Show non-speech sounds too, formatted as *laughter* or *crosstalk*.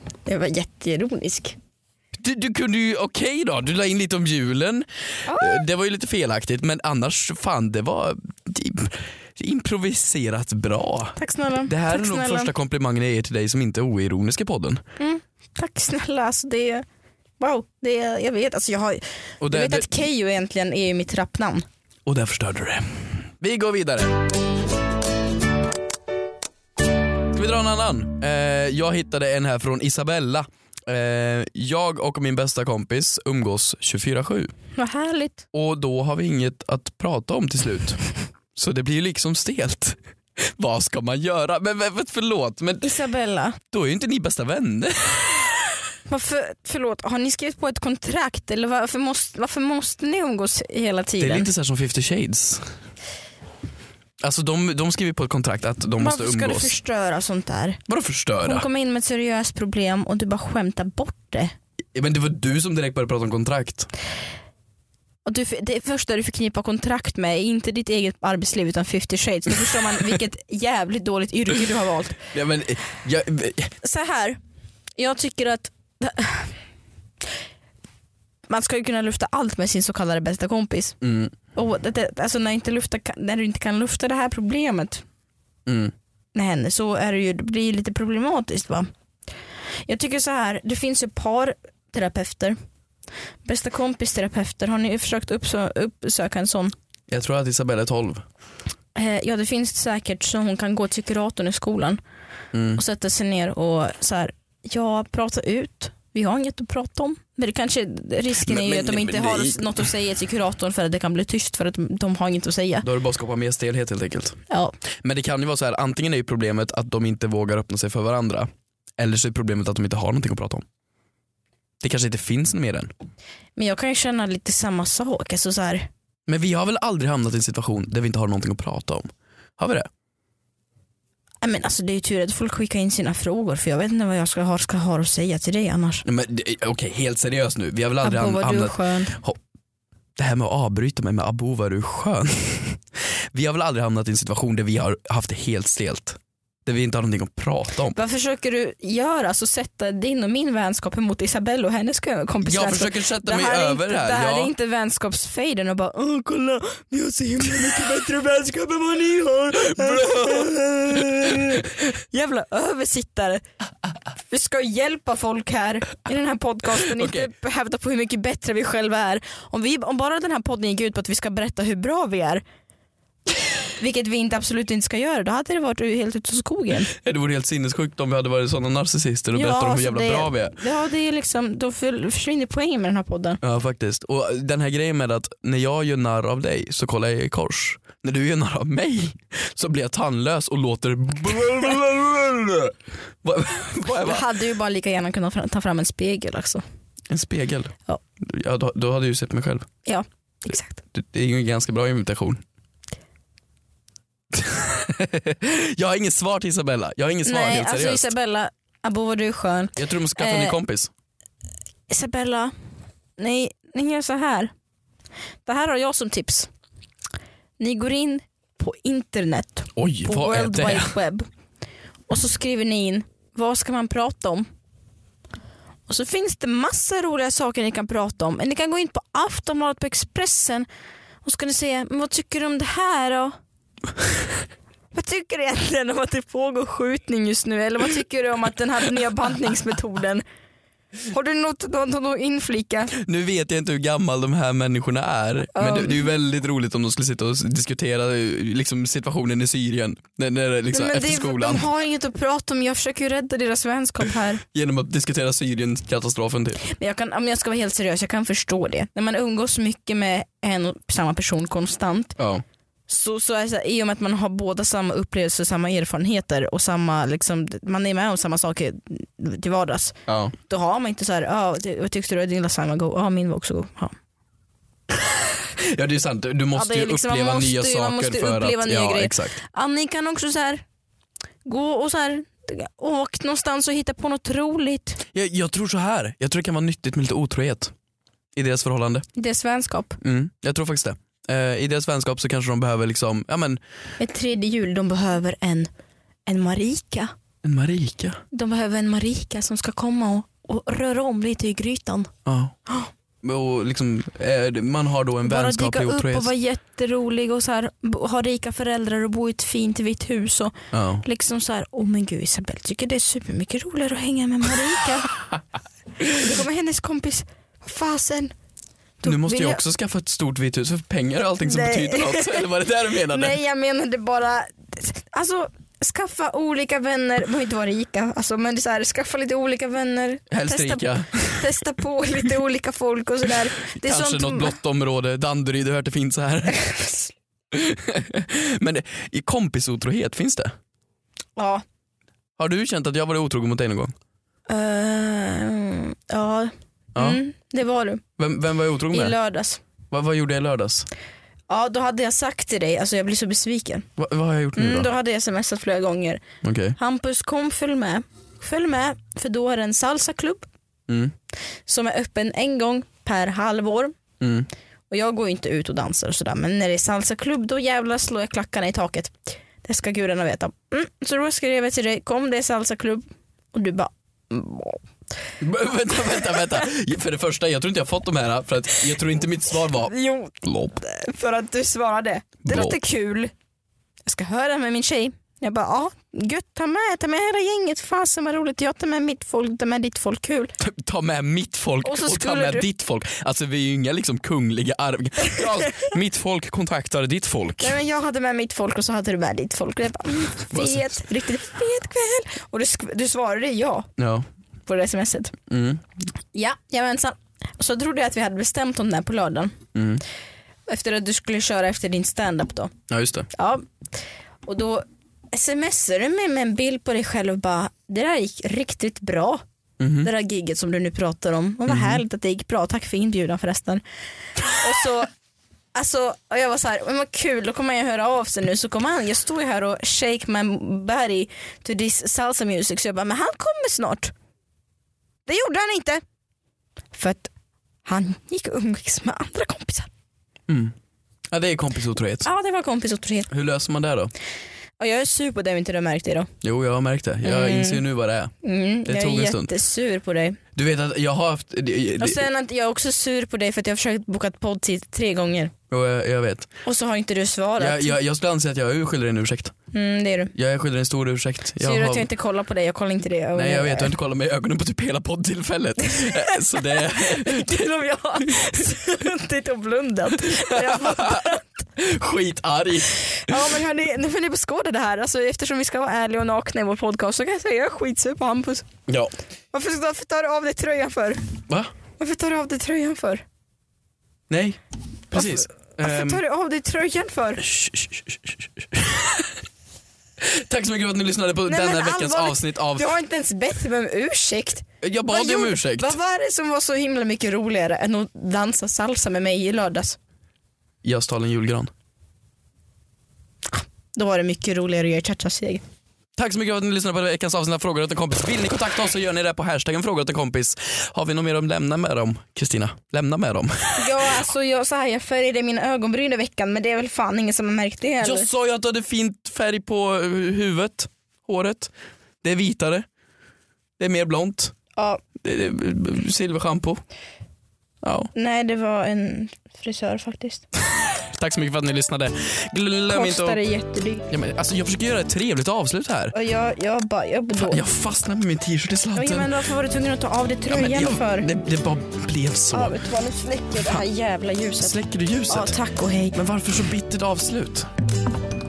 Det var jätteironisk. Du, du kunde ju, okej då, du la in lite om julen. Eh, Det var ju lite felaktigt men annars, fan det var det- improviserat bra. Tack snälla. Det här Tack är nog snälla. första komplimangen jag ger till dig som inte är oironisk i podden. Tack snälla, alltså det är... Wow, det är, jag vet, alltså jag har... Och jag det, vet det, att Keyyo egentligen är ju mitt rapnamn. och där förstörde du det. Vi går vidare. Ska vi dra en annan? Eh, jag hittade en här från Isabella. Eh, jag och min bästa kompis umgås 24-7. Vad härligt. och då har vi inget att prata om till slut. Så det blir ju liksom stelt. Vad ska man göra? Men, men men förlåt, men Isabella, då är ju inte ni bästa vänner. Varför, förlåt, har ni skrivit på ett kontrakt eller varför måste, varför måste ni umgås hela Det tiden? är lite så här som 50 shades. Alltså de, de skriver på ett kontrakt att de måste varför ska du umgås. förstöra sånt där? Vadå Hon förstöra? kommer in med ett seriöst problem och du bara skämtar bort det. Men det var du som direkt började prata om kontrakt. Och du, det första du förknippar kontrakt med är inte ditt eget arbetsliv utan 50 shades. Då förstår man *laughs* vilket jävligt dåligt yrke du har valt. Ja, men, eh, jag, Så här, jag tycker att man ska ju kunna lufta allt med sin så kallade bästa kompis. mm, Och det, det, alltså när, inte lufta, när du inte kan lufta det här problemet mm. med henne så är det ju, det blir ju lite problematiskt va. Jag tycker så här, det finns ju par terapeuter. Bästa kompis terapeuter, har ni försökt uppsö- uppsöka en sån? Jag tror att Isabella är 12. Eh, ja det finns säkert så hon kan gå till kuratorn i skolan Mm. och sätta sig ner och så här, ja prata ut. Vi har inget att prata om. Men det kanske, risken Men- är ju men- att de nej, inte men har nej. något att säga till kuratorn för att det kan bli tyst för att de, de har inget att säga. Då har du bara skapat mer stelhet helt enkelt. Ja. Men det kan ju vara så här, antingen är ju problemet att de inte vågar öppna sig för varandra. Eller så är problemet att de inte har någonting att prata om. Det kanske inte finns något mer än. Men jag kan ju känna lite samma sak. Alltså så här, Men vi har väl aldrig hamnat i en situation där vi inte har någonting att prata om? Har vi det? Nej, Men alltså det är ju tur att folk skickar in sina frågor för jag vet inte vad jag ska ha, ska ha att säga till dig annars. Nej, men det- eh, Okej, helt seriöst nu. Vi har väl aldrig Abbo, ham- vad du är hamnat... skön. Det här med att avbryta mig med abo vad du är skön. *laughs* vi har väl aldrig hamnat i en situation där vi har haft det helt stelt. Där vi inte har någonting att prata om. Vad försöker du göra? Alltså sätta din och min vänskap emot Isabelle och hennes kompis Jag vänskap. försöker sätta mig är över inte, det här. alltså, det här ja. är inte vänskapsfejden och bara Åh, kolla vi har så himla mycket bättre vänskap än vad ni har. Jävla översittare. Vi ska hjälpa folk här i den här podcasten, inte Okej. hävda på hur mycket bättre vi själva är. Om, vi, om bara den här podden gick ut på att vi ska berätta hur bra vi är Vilket vi inte absolut inte ska göra. Då hade det varit helt ute i skogen. *laughs* Det vore helt sinnessjukt om vi hade varit sådana narcissister och berättat om hur alltså jävla det, bra vi är. Ja, det är liksom, då för- försvinner poängen med den här podden. Ja faktiskt. Och den här grejen med att när jag gör narr av dig så kollar jag i kors. När du gör narr av mig så blir jag tandlös och låter *laughs* vad, vad är Du vad? hade ju bara lika gärna kunnat fra- ta fram en spegel också. En spegel. Ja. Ja, då, då hade jag ju sett mig själv. Ja, exakt. Det- Det är ju en ganska bra imitation. *laughs* jag har inget svar till Isabella. Jag har inget svar Nej, helt alltså seriöst. Isabella, abo vad du är skön. jag tror du måste skaffa en ny Eh, kompis. Isabella, ni, ni gör så här. Det här har jag som tips. Ni går in på internet, Oj, på vad är World det? Wide Web och så skriver ni in vad ska man prata om. Och så finns det massa roliga saker ni kan prata om. Ni kan gå in på Aftonbladet på Expressen och så kan ni säga men vad tycker du om det här *laughs* då? Vad tycker du egentligen om att det pågår skjutning just nu? Eller vad tycker du om att den här nya bantningsmetoden? Har du något, något, något att inflika? Nu vet jag inte hur gammal de här människorna är, men det, det är ju väldigt roligt om de skulle sitta och s- diskutera eh, liksom, situationen i Syrien när, när, det är liksom, Men efter det, skolan. de har inget att prata om. Jag försöker ju rädda deras vänskap här. Genom att diskutera Syrien-katastrofen typ. Men jag, kan, om jag ska vara helt seriös, jag kan förstå det. När man umgås mycket med en och samma person konstant, Ja. så, så är det så här, i och med att man har båda samma upplevelser, samma erfarenheter och samma, liksom, man är med om samma saker till vardags, Ja. då har man inte så här, "Ja, det- vad tyckte du att din lasagne var god? Ja, min var också god. Ja. ja det är sant, du måste det är ju liksom- man uppleva måste nya ju- man saker måste för uppleva att... nya ja, grejer. exakt. Ja, ni kan också så här, gå och så här, åk någonstans och hitta på något roligt Jag, jag tror så här, jag tror det kan vara nyttigt med lite otrohet i deras förhållande. i deras vänskap. Mm, jag tror faktiskt det. Eh, I deras vänskap så kanske de behöver liksom, ja men Ett tredje jul, de behöver en, en Marika. en Marika. De behöver en Marika som ska komma och, och röra om lite i grytan. Ja. *gasps* Och liksom, eh, man har då en Bara dyka vänskaplig upp otrohet. och vara jätterolig och så här, bo- ha rika föräldrar och bo i ett fint vitt hus. Och ja. liksom så här, oh men gud Isabelle tycker det är supermycket roligare att hänga med Marika. *laughs* Då kommer hennes kompis, vad fasen. Då nu måste vill jag också skaffa ett stort vitt hus för pengar och allting som Nej. *laughs* betyder något. Eller var det där du menade? Nej jag menade bara, alltså skaffa olika vänner, de behöver inte vara rika, alltså, men det är så här, skaffa lite olika vänner. Helst testa, rika. testa på lite olika folk och sådär. Det är Kanske sånt- något blått område. Danderyd, jag har hört det finns här. *laughs* Men det- i kompisotrohet, finns det? Ja, Har du känt att jag varit otrogen mot dig någon gång? Eh, ja, Ja. Mm, det var du. Vem, vem var jag otrogen I med? lördags. Vad, vad gjorde jag i lördags? Ja, då hade jag sagt till dig, alltså jag blir så besviken. Vad, vad har jag gjort nu Mm, då då? hade jag smsat flera gånger. Okej. Hampus kom följ med. Följ med för då är det en salsaklubb Mm. som är öppen en gång per halvår. Mm. *laughs* Och jag går ju inte ut och dansar och sådär men när det är salsaklubb då jävlar slår jag klackarna i taket. Det ska gudarna veta. Mm, så då skrev jag till dig, kom det är salsaklubb. Och du bara, "Mm." B- vänta, vänta, vänta. För det första, jag tror inte jag fått de här för att jag tror inte mitt svar var jo blopp. för att du svarade. Det Bra. låter kul. Jag ska höra med min tjej. Jag bara, ja gött ta med, ta med hela gänget, fasen vad roligt. Jag tar med mitt folk, ta med ditt folk, kul. ta med mitt folk och, Och så ta skulle med du- ditt folk. Alltså vi är ju inga liksom kungliga *laughs* arv... Ja, mitt folk kontaktar ditt folk. Nej, men jag hade med mitt folk och så hade du med ditt folk. Och jag bara, mm, fet, riktigt fet kväll. Och du, sk- du svarade ja Ja. på det smset. Mm. Ja, jajamensan. Och så trodde jag att vi hade bestämt om det här på lördagen. Mm. Efter att du skulle köra efter din stand-up då. ja, just det. Ja. Och då smsar du mig med en bild på dig själv och bara det där gick riktigt bra. Det där giget som du nu pratar om. Och vad härligt att det gick bra. Tack för inbjudan förresten. och så *laughs* Alltså, och jag var så här, men vad kul, då kommer jag höra av sig nu. Så kommer han, jag står ju här och shake my body to this salsa music. Så jag bara, men han kommer snart. Det gjorde han inte. För att han gick och umgicks med andra kompisar. Ja, det är kompisotrohet. Ja, det var kompisotrohet. Hur löser man det då? Och jag är sur på dig om inte du har märkt det då. Jo, jag har märkt det. Jag inser ju nu vad det är. Mm, Det jag tog är en stund. jättesur på dig. Du vet att jag har haft... det- det- Och sen att jag är också sur på dig för att jag har försökt boka podd till tre gånger Jo, jag, jag vet. och så har inte du svarat. Jag, jag, jag skulle anse att jag är skyldig dig en ursäkt. Mm, det är du. Jag är skyldig dig en stor ursäkt. Ser du har- att jag inte kollar på dig? Jag kollar inte det. Nej jag *laughs* vet, jag har inte kollat mig i ögonen på typ hela poddtillfället. Eh, Så det... *laughs* Till och med jag har suttit och blundat. Jag har fattat. Skitarg. Ja men hörni, nu får ni beskåda det här. Alltså, eftersom vi ska vara ärliga och nakna i vår podcast så kan jag säga jag är skitsur på Hampus. Ja. Varför, varför tar du av dig tröjan för? Va? Varför tar du av dig tröjan för? Nej. Precis. Varför Ehm, tar du av dig tröjan för? sh- sh- sh- sh- sh- *laughs* sh. Tack så mycket för att ni lyssnade på Nej, denna men veckans allvarligt, avsnitt av... Du har inte ens bett mig om ursäkt. Jag bad dig om gjorde- ursäkt. Vad var det som var så himla mycket roligare än att dansa salsa med mig i lördags? Jag stal en julgran. Då var det mycket roligare att göra cha-cha-steg. Tack så mycket för att ni lyssnade på veckans avsnitt av Frågor åt en kompis. Vill ni kontakta oss så gör ni det på hashtaggen Frågor åt en kompis. Har vi något mer att lämna med dem? Kristina, lämna med dem. Ja, alltså jag, så här, jag färgade mina ögonbryn i veckan men det är väl fan ingen som har märkt det heller. Jag sa ju att du hade fint färg på eh, huvudet, håret. Det är vitare. Det är mer blont. Ja, Det det är silverschampo. Ja. nej, det var en frisör faktiskt. Tack så mycket för att ni lyssnade. Glöm inte Kostade att... jättedyrt. Ja, men, alltså, jag försöker göra ett trevligt avslut här. Och jag, jag bara, jag blev Fan, dålig. jag fastnar med min t-shirt i sladden. Ja, men varför var du tvungen att ta av dig Ja, men tröjan jag- för? det, det bara blev Ja, så. vet du vad, nu släcker jag det här jävla ljuset. Släcker du Ja, ljuset? tack och hej. Men varför så bittert avslut?